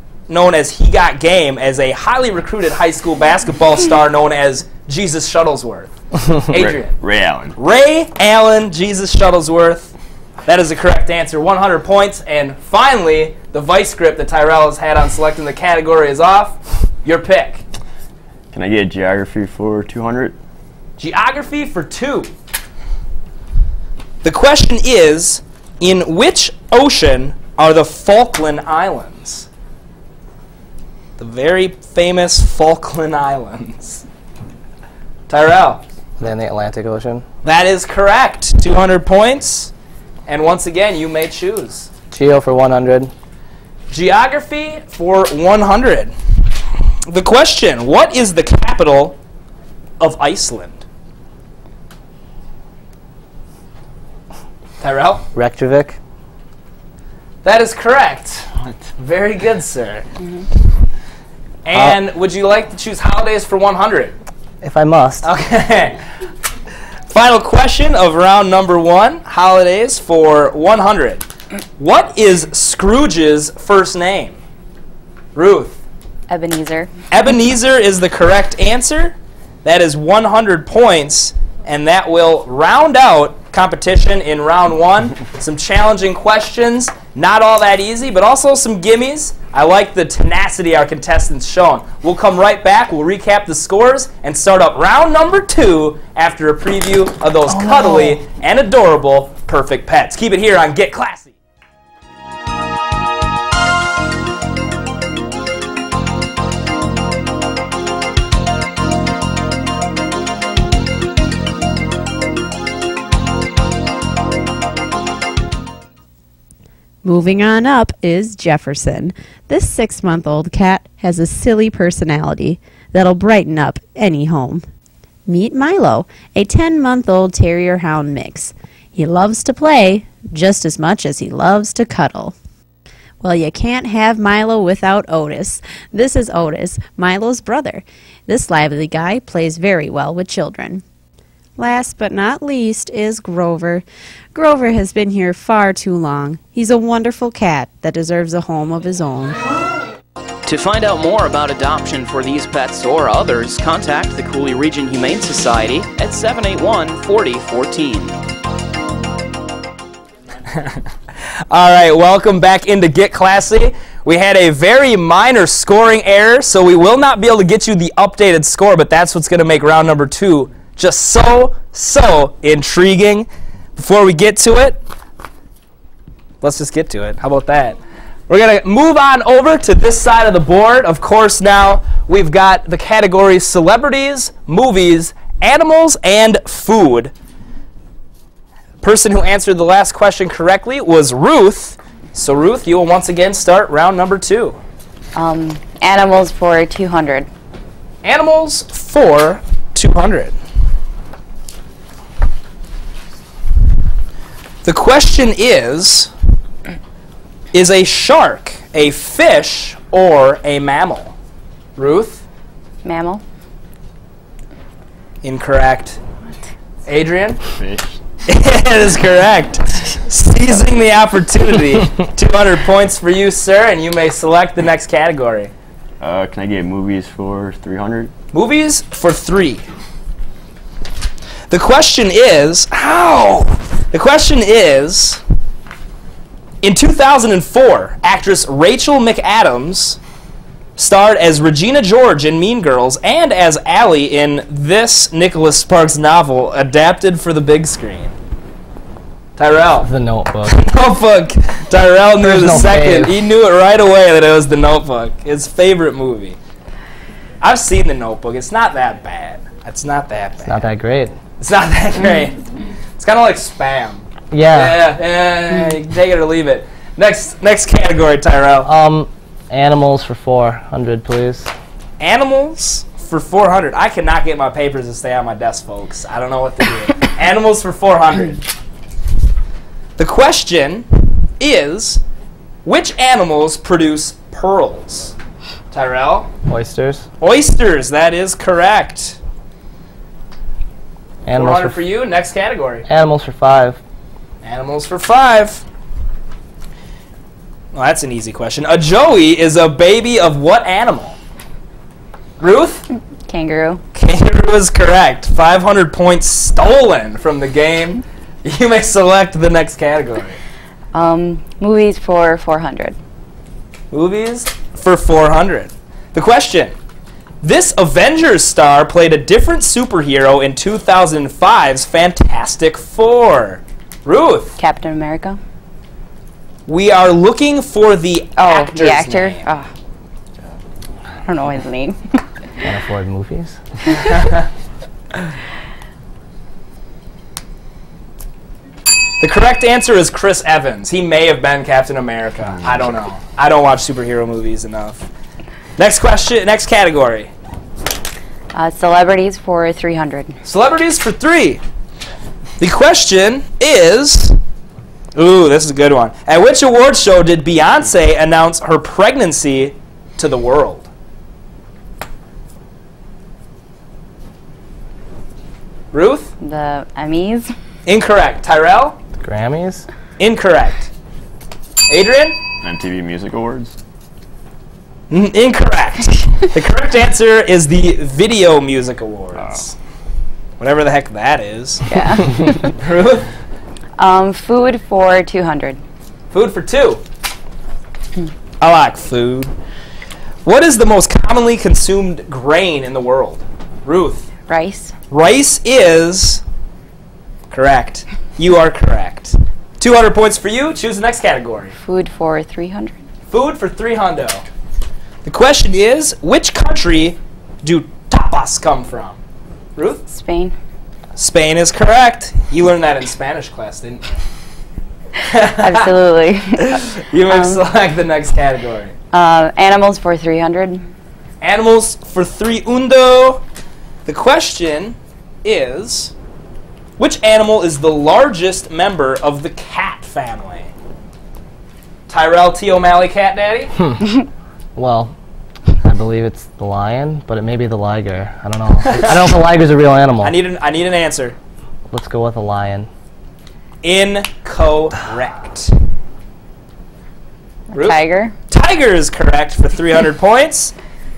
known as He Got Game as a highly recruited high school basketball star known as Jesus Shuttlesworth. Adrian. Ray Allen. Ray Allen, Jesus Shuttlesworth. That is the correct answer. 100 points. And finally, the vice grip that Tyrell has had on selecting the category is off. Your pick. Can I get geography for 200? Geography for two. The question is In which ocean are the Falkland Islands? The very famous Falkland Islands. Tyrell. Then the Atlantic Ocean. That is correct. 200 points. And once again, you may choose. Geo for 100. Geography for 100. The question What is the capital of Iceland? Tyrell? Reykjavik. That is correct. Very good, sir. Mm-hmm. And would you like to choose holidays for 100? If I must. Okay. Final question of round number one holidays for 100. What is Scrooge's first name? Ruth. Ebenezer. Ebenezer is the correct answer. That is 100 points, and that will round out competition in round one. Some challenging questions, not all that easy, but also some gimmies. I like the tenacity our contestants shown. We'll come right back, we'll recap the scores, and start up round number two after a preview of those oh, cuddly and adorable perfect pets. Keep it here on Get Classy. Moving on up is Jefferson. This six month old cat has a silly personality that'll brighten up any home. Meet Milo, a 10 month old terrier hound mix. He loves to play just as much as he loves to cuddle. Well, you can't have Milo without Otis. This is Otis, Milo's brother. This lively guy plays very well with children. Last but not least is Grover. Grover has been here far too long. He's a wonderful cat that deserves a home of his own. To find out more about adoption for these pets or others, contact the Cooley Region Humane Society at 781 4014. All right, welcome back into Get Classy. We had a very minor scoring error, so we will not be able to get you the updated score, but that's what's going to make round number two just so, so intriguing. Before we get to it, let's just get to it. How about that? We're going to move on over to this side of the board. Of course, now we've got the categories celebrities, movies, animals, and food. Person who answered the last question correctly was Ruth. So, Ruth, you will once again start round number two. Um, animals for 200. Animals for 200. The question is Is a shark a fish or a mammal? Ruth? Mammal. Incorrect. Adrian? Fish. it is correct. Seizing the opportunity. 200 points for you, sir, and you may select the next category. Uh, can I get movies for 300? Movies for three. The question is, how? The question is, in 2004, actress Rachel McAdams starred as Regina George in Mean Girls and as Allie in this Nicholas Sparks novel adapted for the big screen. Tyrell. The Notebook. Notebook. Tyrell knew There's the no second. fave. He knew it right away that it was The Notebook. His favorite movie. I've seen The Notebook. It's not that bad. It's not that bad. Not that great. It's not that great. It's kind of like spam. Yeah. Yeah, yeah, you can take it or leave it. Next, next category, Tyrell. Um, animals for 400, please. Animals for 400. I cannot get my papers to stay on my desk, folks. I don't know what to do. Animals for 400. The question is, which animals produce pearls? Tyrell? Oysters. Oysters. That is correct. Animals 400 for, for you. Next category. Animals for 5. Animals for five. Well, that's an easy question. A joey is a baby of what animal? Ruth? Kangaroo. Kangaroo is correct. 500 points stolen from the game. You may select the next category. Um, movies for 400. Movies for 400. The question This Avengers star played a different superhero in 2005's Fantastic Four. Ruth, Captain America. we are looking for the Oh, the actor. name. Oh. I don't know his name. Can't afford movies. The correct answer is Chris Evans. He may have been Captain America. Hmm. I don't know. I don't watch superhero movies enough. Next question, next category. uh, celebrities for 300. Celebrities for three. The question is Ooh, this is a good one. At which award show did Beyonce announce her pregnancy to the world? Ruth? The Emmys. Incorrect. Tyrell? The Grammys. Incorrect. Adrian? MTV Music Awards. N- Incorrect. the correct answer is the Video Music Awards. Whatever the heck that is. Yeah. Ruth? um, food for 200. Food for two. I like food. What is the most commonly consumed grain in the world? Ruth. Rice. Rice is correct. You are correct. 200 points for you. Choose the next category. Food for 300. Food for three hundo. The question is, which country do tapas come from? Ruth? Spain. Spain is correct. You learned that in Spanish class, didn't you? Absolutely. You may Um, select the next category. uh, animals for 300. Animals for three undo. The question is, which animal is the largest member of the cat family? Tyrell T. O'Malley, Cat Daddy? Well, I believe it's the lion, but it may be the liger. I don't know. I don't know if the liger's a real animal. I need an I need an answer. Let's go with a lion. Incorrect. Ruth? Tiger. Tiger is correct for 300 points.